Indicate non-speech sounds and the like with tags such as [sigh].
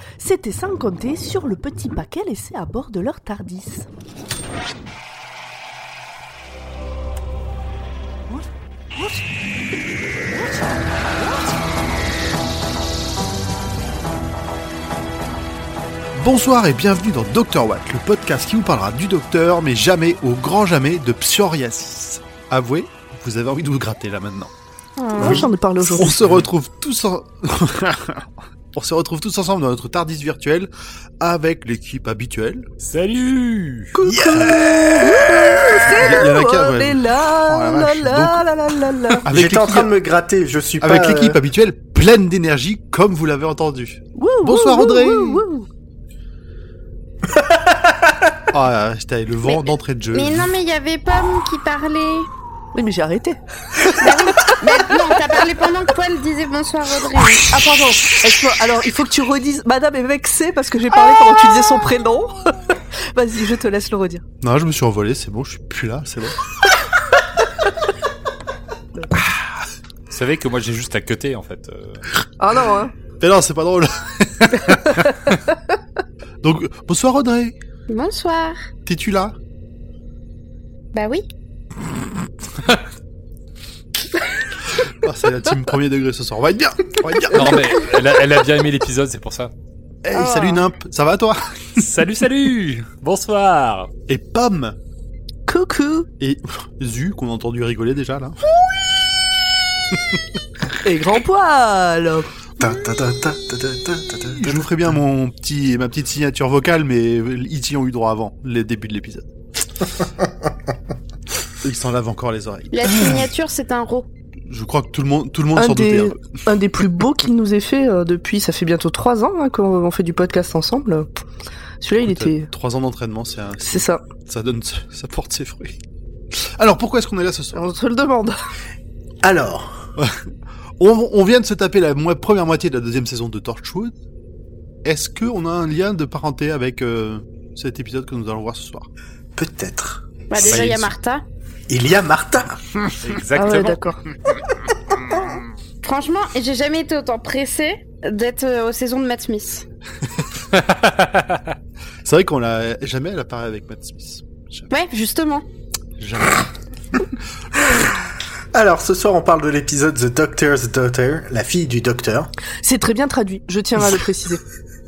C'était sans compter sur le petit paquet laissé à bord de leur Tardis. Bonsoir et bienvenue dans Dr Watt, le podcast qui vous parlera du docteur, mais jamais, au grand jamais, de psoriasis. Avouez, vous avez envie de vous gratter là maintenant. Ah, J'en ai parlé On aujourd'hui. se retrouve tous en... [laughs] On se retrouve tous ensemble dans notre Tardis virtuel avec l'équipe habituelle. Salut Coucou Il y en a qu'un, On ouais. est là, Oh la la vache, la la la la la. Avec J'étais en train de l'équipe me gratter, je suis avec pas... l'équipe euh, habituelle pleine d'énergie comme vous l'avez entendu. Wouh, Bonsoir, wouh, Audrey. wouh, wouh. Ah, c'était le vent Mais- d'entrée de jeu. Mais non, mais il y avait Pomme qui parlait. Oui, mais j'ai arrêté. Mais non, t'as parlé pendant que Paul disait bonsoir Audrey. Ah pardon, Excuse-moi. alors il faut que tu redises Madame est vexée parce que j'ai parlé pendant que tu disais son prénom. [laughs] Vas-y, je te laisse le redire. Non, je me suis envolé, c'est bon, je suis plus là, c'est bon. Vous savez que moi j'ai juste à cutter en fait. euh. Ah non, hein. Mais non, c'est pas drôle. [laughs] Donc, bonsoir Audrey, Bonsoir. t'es-tu là Bah oui. Ah, C'est la team premier degré ce soir, on va être bien, on va être bien. Non mais [laughs] elle a, elle a bien aimé l'épisode, c'est pour ça. Hey, Ah. salut Nimp, ça va toi Salut, salut Bonsoir Et Pam Coucou et [laughs] Zu, qu'on a entendu rigoler déjà là. et grand poil. ta, ta, ta, ta, ta, ta, ta, ta, ta. Je vous ferai bien mon petit, ma petite signature vocale, mais ils y ont eu droit avant, les débuts de l'épisode. ils s'en lavent encore les oreilles. La signature, c'est un ro. Je crois que tout le monde, tout le monde Un s'en doutait. hein. des- un peu. Un des plus beaux qu'il nous ait fait euh, depuis, ça fait bientôt trois ans hein, qu'on on fait du podcast ensemble. Celui-là, il Peut-être était. Trois ans d'entraînement, c'est un- C'est ça, ça donne, ça porte ses fruits. Alors pourquoi est-ce qu'on est là ce soir on se le demande. Alors, On, on vient de se taper la mo- première moitié de la deuxième saison de Torchwood. Est-ce qu'on a un lien de parenté avec euh, cet épisode que nous allons voir ce soir peut-être. Bah déjà, il y a Salut. Martha. Il y a Martha Exactement. Ah ouais, d'accord. Franchement, j'ai jamais été autant pressée d'être euh, aux saisons de Matt Smith. C'est vrai qu'on l'a jamais elle apparaît avec Matt Smith. Ouais, justement. Jamais. [laughs] Alors, ce soir, on parle de l'épisode The Doctor's Daughter, la fille du docteur. C'est très bien traduit, je tiens à le préciser.